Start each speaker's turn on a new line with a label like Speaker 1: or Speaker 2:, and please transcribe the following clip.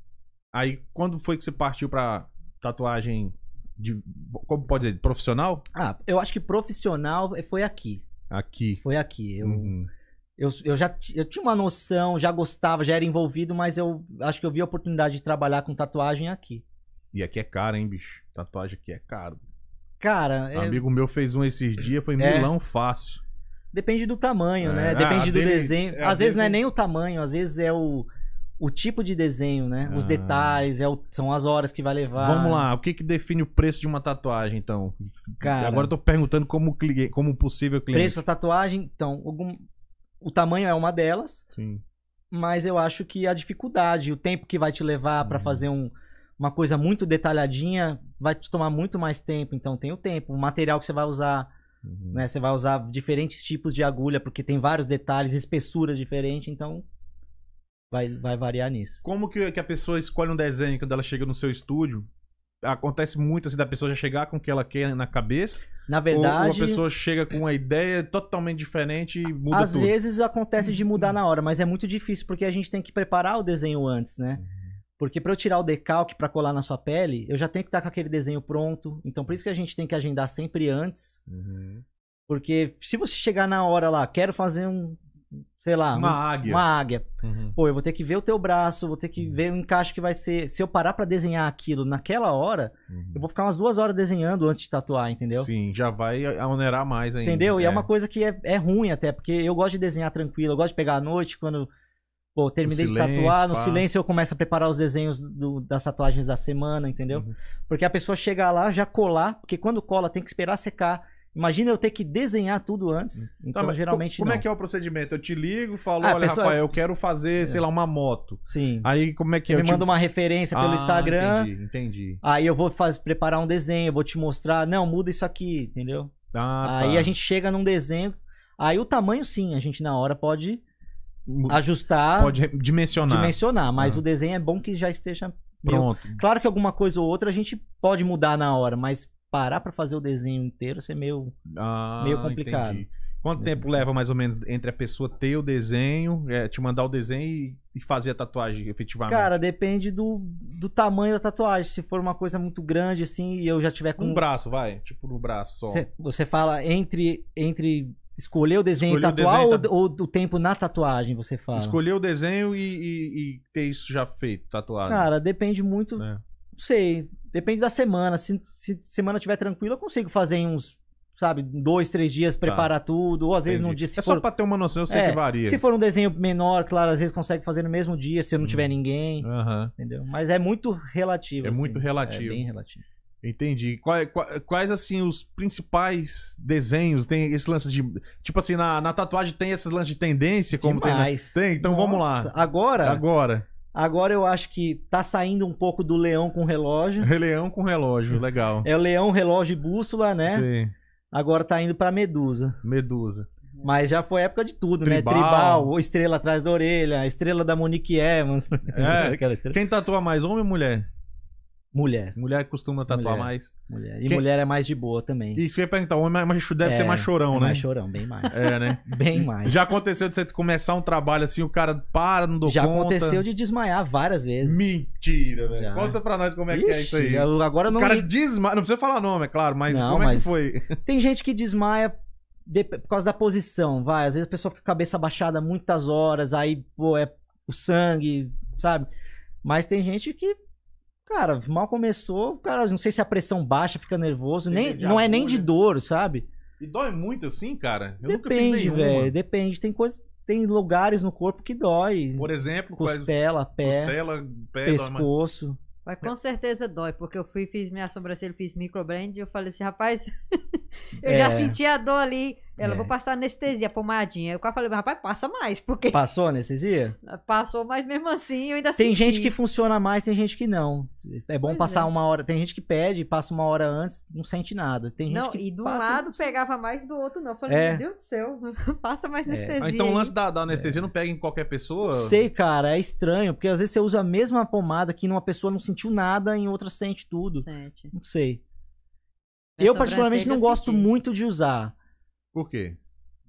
Speaker 1: Aí, quando foi que você partiu pra tatuagem de. Como pode dizer? Profissional?
Speaker 2: Ah, eu acho que profissional eh, foi aqui.
Speaker 1: Aqui.
Speaker 2: Foi aqui. Eu,
Speaker 1: Uhum.
Speaker 2: eu, eu já ti- eu tinha uma noção, já gostava, já era envolvido, mas eu acho que eu vi a oportunidade de trabalhar com tatuagem aqui.
Speaker 1: E aqui é caro, hein, bicho? Tatuagem aqui é caro.
Speaker 2: Cara,
Speaker 1: Um
Speaker 2: eh,
Speaker 1: amigo meu fez um esses dias, foi
Speaker 2: É.
Speaker 1: milão fácil.
Speaker 2: depende do tamanho,
Speaker 1: É,
Speaker 2: né?
Speaker 1: ah,
Speaker 2: Depende do
Speaker 1: dele-
Speaker 2: desenho.
Speaker 1: é,
Speaker 2: às vezes não é
Speaker 1: dele-
Speaker 2: nem o tamanho, às vezes é o, o tipo de desenho, né? Os
Speaker 1: Ah.
Speaker 2: detalhes, é o- são as horas que vai levar.
Speaker 1: Vamos lá, o que que define o preço de uma tatuagem, então?
Speaker 2: Cara,
Speaker 1: Agora eu tô perguntando como, cliente, como possível cliente.
Speaker 2: preço da tatuagem, então, algum- o tamanho é uma delas.
Speaker 1: Sim.
Speaker 2: mas eu acho que a dificuldade, o tempo que vai te levar pra
Speaker 1: Uhum.
Speaker 2: fazer um- uma coisa muito detalhadinha vai te tomar muito mais tempo. Então tem o tempo, o material que você vai usar,
Speaker 1: Uhum.
Speaker 2: né? Você vai usar diferentes tipos de agulha porque tem vários detalhes, espessuras diferentes. Então vai, vai variar nisso.
Speaker 1: Como que, que a pessoa escolhe um desenho quando ela chega no seu estúdio? Acontece muito assim da pessoa já chegar com o que ela quer na cabeça.
Speaker 2: Na
Speaker 1: Ou-
Speaker 2: verdade,
Speaker 1: Ou a pessoa chega com uma ideia totalmente diferente e muda
Speaker 2: às
Speaker 1: tudo. Uhum.
Speaker 2: vezes acontece de mudar na hora, mas é muito difícil porque a gente tem que preparar o desenho antes, né?
Speaker 1: Uhum.
Speaker 2: Porque pra eu tirar o decalque pra colar na sua pele, eu já tenho que estar com aquele desenho pronto. Então por isso que a gente tem que agendar sempre antes.
Speaker 1: Uhum.
Speaker 2: Porque se você chegar na hora lá, quero fazer um, sei lá,
Speaker 1: Uma
Speaker 2: um-
Speaker 1: águia.
Speaker 2: uma águia.
Speaker 1: Uhum.
Speaker 2: Pô, eu vou ter que ver o teu braço, vou ter que ver o encaixe que vai ser. Se eu parar pra desenhar aquilo naquela hora,
Speaker 1: Uhum.
Speaker 2: eu vou ficar umas duas horas desenhando antes de tatuar, entendeu?
Speaker 1: Sim, já vai a- onerar mais ainda.
Speaker 2: Entendeu? E é
Speaker 1: É.
Speaker 2: uma coisa que é, é ruim até, porque eu gosto de desenhar tranquilo, eu gosto de pegar à noite quando. Pô, terminei de
Speaker 1: silêncio,
Speaker 2: tatuar, no
Speaker 1: pá.
Speaker 2: silêncio eu começo a preparar os desenhos do- das tatuagens da semana, entendeu?
Speaker 1: Uhum.
Speaker 2: Porque a pessoa chega lá, já colar, porque quando cola tem que esperar secar. Imagina eu ter que desenhar tudo antes.
Speaker 1: Tá,
Speaker 2: Então,
Speaker 1: mas co-
Speaker 2: geralmente
Speaker 1: Como
Speaker 2: não.
Speaker 1: é que é o procedimento? Eu te ligo, falo,
Speaker 2: Ah, a
Speaker 1: olha,
Speaker 2: pessoa-
Speaker 1: Rafael, eu quero fazer, sei lá, uma moto.
Speaker 2: Sim.
Speaker 1: Aí como é que
Speaker 2: Você
Speaker 1: é?
Speaker 2: me
Speaker 1: Eu te-
Speaker 2: manda uma referência pelo
Speaker 1: Ah,
Speaker 2: Instagram.
Speaker 1: Entendi, entendi.
Speaker 2: Aí eu vou faz, preparar um desenho, eu vou te mostrar. Não, muda isso aqui, entendeu?
Speaker 1: Ah,
Speaker 2: aí
Speaker 1: tá.
Speaker 2: a gente chega num desenho. Aí o tamanho, sim, a gente na hora pode
Speaker 1: Mu-
Speaker 2: ajustar,
Speaker 1: pode re- dimensionar.
Speaker 2: dimensionar. Mas
Speaker 1: Ah.
Speaker 2: o desenho é bom que já esteja. meio-
Speaker 1: Pronto.
Speaker 2: Claro que alguma coisa ou outra a gente pode mudar na hora, mas parar pra fazer o desenho inteiro, você é meio.
Speaker 1: Ah,
Speaker 2: Meio complicado.
Speaker 1: entendi. Quanto tempo leva mais ou menos entre a pessoa ter o desenho, é, te mandar o desenho e, e fazer a tatuagem efetivamente?
Speaker 2: Cara, depende do, do tamanho da tatuagem. Se for uma coisa muito grande, assim, e eu já tiver com.
Speaker 1: um braço, vai. Tipo no braço só.
Speaker 2: Cê- você fala entre, entre escolher o desenho
Speaker 1: Escolher o
Speaker 2: e tatuar
Speaker 1: desenho e
Speaker 2: ou, ou do tempo na tatuagem, você fala?
Speaker 1: Escolher Tá. o desenho e, e- e ter isso já feito, tatuado.
Speaker 2: Cara, depende muito.
Speaker 1: É.
Speaker 2: Não sei. Depende da semana. Se, se semana tiver tranquila, eu consigo fazer em uns, sabe, dois, três dias, preparar tudo. Ou às vezes num
Speaker 1: Tá. Entendi.
Speaker 2: dia se
Speaker 1: É só
Speaker 2: for.
Speaker 1: pra ter uma noção, eu sei
Speaker 2: É,
Speaker 1: que varia.
Speaker 2: Se for um desenho menor, claro, às vezes consegue fazer no mesmo dia, se não
Speaker 1: Uhum.
Speaker 2: tiver ninguém,
Speaker 1: Aham.
Speaker 2: entendeu? Mas é muito relativo.
Speaker 1: É
Speaker 2: assim.
Speaker 1: muito relativo.
Speaker 2: É bem relativo.
Speaker 1: Entendi. Qua- qua- Quais, assim, os principais desenhos? Tem esse lance de. Tipo assim, na, na tatuagem tem esses lances de tendência, como tem, na-
Speaker 2: Demais.
Speaker 1: tem, então vamos lá.
Speaker 2: Nossa, Agora, agora,
Speaker 1: Agora,
Speaker 2: eu acho que tá saindo um pouco do leão com relógio.
Speaker 1: releão com relógio, legal.
Speaker 2: É o leão, relógio e bússola, né?
Speaker 1: Sim.
Speaker 2: Agora tá indo pra medusa.
Speaker 1: Medusa.
Speaker 2: Mas já foi época de tudo,
Speaker 1: Tribal.
Speaker 2: né? Tribal, ou estrela atrás da orelha, a estrela da Monique Evans.
Speaker 1: É.
Speaker 2: Aquela estrela.
Speaker 1: Quem tatua mais, homem ou mulher?
Speaker 2: Mulher,
Speaker 1: Mulher costuma tatuar
Speaker 2: Mulher.
Speaker 1: mais.
Speaker 2: mulher. E
Speaker 1: Quem-
Speaker 2: mulher é mais de boa também.
Speaker 1: E isso que eu ia perguntar, o homem é mais- deve
Speaker 2: É,
Speaker 1: ser mais chorão,
Speaker 2: é
Speaker 1: né?
Speaker 2: Mais chorão, bem mais.
Speaker 1: É, né?
Speaker 2: Bem mais.
Speaker 1: Já aconteceu de você começar um trabalho assim, o cara para, não dou
Speaker 2: Já
Speaker 1: conta.
Speaker 2: aconteceu de desmaiar várias vezes.
Speaker 1: Mentira, velho.
Speaker 2: Já.
Speaker 1: Conta pra nós como é que é isso aí.
Speaker 2: Ixi, eu- agora eu
Speaker 1: O
Speaker 2: não
Speaker 1: cara
Speaker 2: li-
Speaker 1: desmaia. Não precisa falar nome, é claro, mas
Speaker 2: Não,
Speaker 1: como é que
Speaker 2: mas-
Speaker 1: foi?
Speaker 2: Tem gente que desmaia de- por causa da posição, vai. Às vezes a pessoa fica com a cabeça abaixada muitas horas, aí, pô, é o sangue, sabe? Mas tem gente que, cara, mal começou, cara, não sei se a pressão baixa, fica nervoso,
Speaker 1: Tem
Speaker 2: nem,
Speaker 1: gente de
Speaker 2: não é nem de
Speaker 1: agulha.
Speaker 2: dor, sabe?
Speaker 1: E dói muito assim, cara? Eu nunca fiz
Speaker 2: depende,
Speaker 1: nenhuma.
Speaker 2: velho, depende. Tem coisas, tem lugares no corpo que dói.
Speaker 1: Por exemplo, quais-
Speaker 2: Costela, pé,
Speaker 1: costela, pé, dói mais.
Speaker 2: pescoço.
Speaker 3: Mas com certeza dói, porque eu fui, fiz minha sobrancelha, fiz microblend e eu falei assim, rapaz, eu já
Speaker 2: É.
Speaker 3: senti a dor ali. Ela,
Speaker 2: É.
Speaker 3: vou passar anestesia, pomadinha. Aí o cara falou, rapaz, passa mais, porque
Speaker 2: Passou anestesia?
Speaker 3: passou, mas mesmo assim eu ainda
Speaker 2: Tem
Speaker 3: senti.
Speaker 2: gente que funciona mais, tem gente que não. É bom
Speaker 3: Pois
Speaker 2: passar
Speaker 3: é.
Speaker 2: uma hora. Tem gente que pede, passa uma hora antes, não sente nada. Tem gente
Speaker 3: Não,
Speaker 2: que
Speaker 3: e de um
Speaker 2: passa-
Speaker 3: lado pegava mais do outro, não. Eu falei,
Speaker 2: É.
Speaker 3: meu Deus do céu, passa mais
Speaker 2: É.
Speaker 3: anestesia.
Speaker 1: Ah, então o
Speaker 3: aí.
Speaker 1: lance da, da anestesia não pega em qualquer pessoa?
Speaker 2: Sei, cara, é estranho, porque às vezes você usa a mesma pomada que numa pessoa não sentiu nada, em outra sente tudo.
Speaker 3: Sente.
Speaker 2: Não sei.
Speaker 3: Na
Speaker 2: eu particularmente
Speaker 3: sobrancelha
Speaker 2: não
Speaker 3: eu
Speaker 2: gosto
Speaker 3: senti.
Speaker 2: muito de usar,
Speaker 1: Por quê?